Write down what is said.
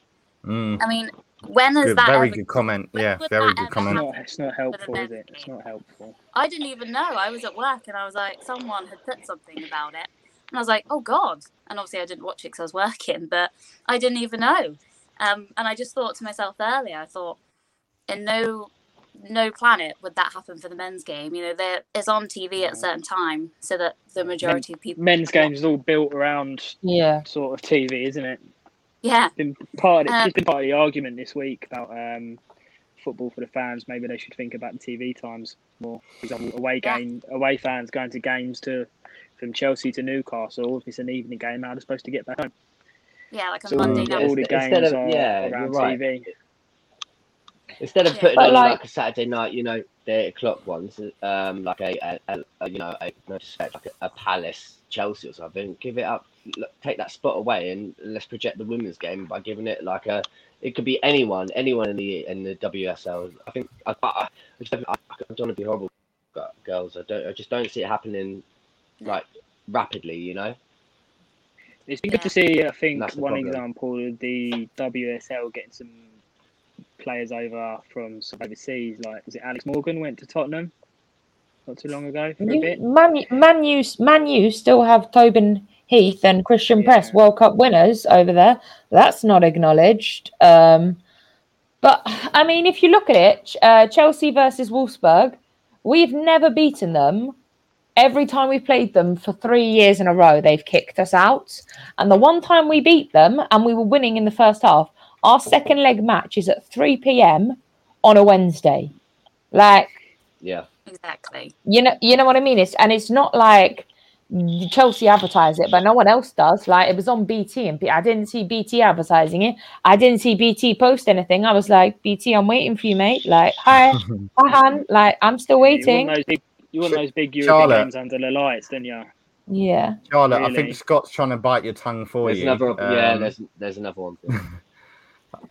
Mm, I mean, when is has good, that very ever good comment. when Yeah, very good comment. not, it's not helpful, is it? It's not helpful. I didn't even know. I was at work and I was like, someone had put something about it. And I was like, oh God. And obviously I didn't watch it because I was working, but I didn't even know. Um, and I just thought to myself earlier, I thought, in no no planet would that happen for the men's game. You know, it's on TV at a certain time so that the majority of people Men's games is all built around yeah. sort of TV, isn't it? Yeah. been part of, Um, it's been part of the argument this week about um, football for the fans. Maybe they should think about the TV times more. For example, away Yeah. game, away fans going to games to from Chelsea to Newcastle. If it's an evening game, how are they supposed to get back home? Yeah, like a So Monday night. all the Instead of- are yeah, around you're right. TV. Instead of Yeah. putting But on like- like, a Saturday night, you know, the eight o'clock ones, um, like a, a, a, a you know, a, no disrespect, like a, a Palace, Chelsea or something, give it up, look, take that spot away, and let's project the women's game by giving it like a. It could be anyone, anyone in the in the WSL. I think I, I, I, just don't, I, I don't want to be horrible, girls. I don't. I just don't see it happening like rapidly. You know. It's been good to see. I think one problem. example of the WSL getting some players over from overseas. Like was it Alex Morgan went to Tottenham not too long ago for a You- bit. Man, Man, U, Man U still have Tobin Heath and Christen Press, World Cup winners over there. That's not acknowledged. Um, but I mean, if you look at it, uh, Chelsea versus Wolfsburg, we've never beaten them. Every time we've played them for three years in a row, they've kicked us out. And the one time we beat them and we were winning in the first half, our second leg match is at 3 p.m. on a Wednesday. Like, Yeah. Exactly. you know, you know what I mean. It's and it's not like Chelsea advertise it, but no one else does. Like it was on BT, and B- I didn't see BT advertising it. I didn't see BT post anything. I was like, BT, I'm waiting for you, mate. Like, hi, hi, Han. Like, I'm still You waiting. Want those you want those big European Charlotte. games under the lights, don't you? Yeah, Charlotte, I think Scott's trying to bite your tongue for There's you. another. yeah. Um, There's there's another one.